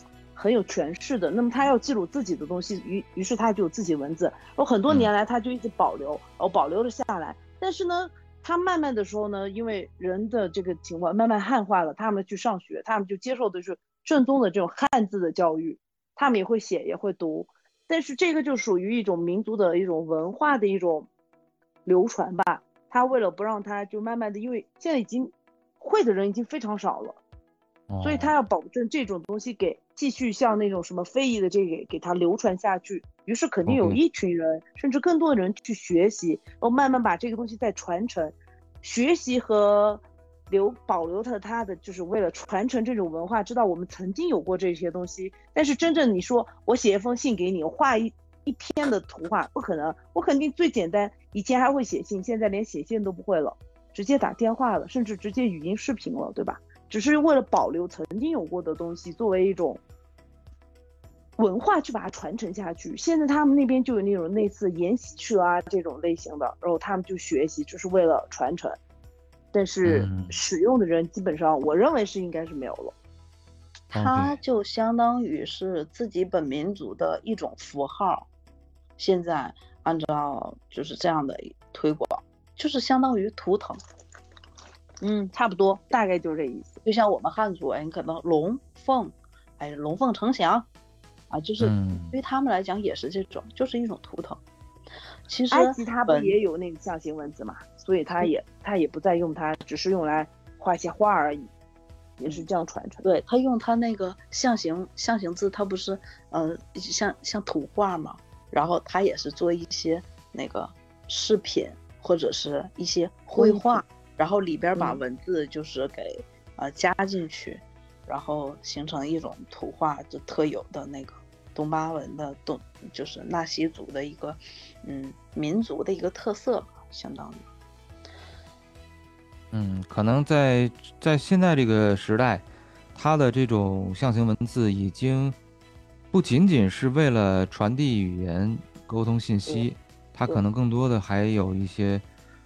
很有权势的，那么他要记录自己的东西，于于是他就有自己文字，然后很多年来他就一直保留，然后保留了下来。但是呢，他慢慢的时候呢，因为人的这个情况慢慢汉化了，他们去上学，他们就接受的是正宗的这种汉字的教育，他们也会写也会读，但是这个就属于一种民族的一种文化的一种流传吧。他为了不让他就慢慢的，因为现在已经会的人已经非常少了。所以他哦要保证这种东西给继续像那种什么非遗的这个给它流传下去，于是肯定有一群人甚至更多的人去学习，然后慢慢把这个东西再传承，学习和留保留它它的就是为了传承这种文化，知道我们曾经有过这些东西，但是真正你说我写一封信给你，画一一篇的图画不可能，我肯定最简单，以前还会写信，现在连写信都不会了，直接打电话了，甚至直接语音视频了，对吧？只是为了保留曾经有过的东西，作为一种文化去把它传承下去。现在他们那边就有那种类似研习社啊这种类型的，然后他们就学习，就是为了传承。但是嗯使用的人基本上，我认为是应该是没有了。它就相当于是自己本民族的一种符号。现在按照就是这样的推广，就是相当于图腾。嗯，差不多，大概就是这意思。就像我们汉族，哎，你可能龙凤，哎，龙凤呈祥，啊，就是嗯对他们来讲也是这种，就是一种图腾。其实埃及它不也有那个象形文字嘛，所以他也他也不再用它，只是用来画一些画而已，也是这样传承。对他用他那个象形象形字，他不是呃像像图画嘛，然后他也是做一些那个饰品或者是一些绘画，然后里边把嗯文字就是给呃加进去，然后形成一种图画就特有的那个东巴文的东就是纳西族的一个嗯民族的一个特色吧，相当于。嗯，可能在在现在这个时代，它的这种象形文字已经不仅仅是为了传递语言、沟通信息，它可能更多的还有一些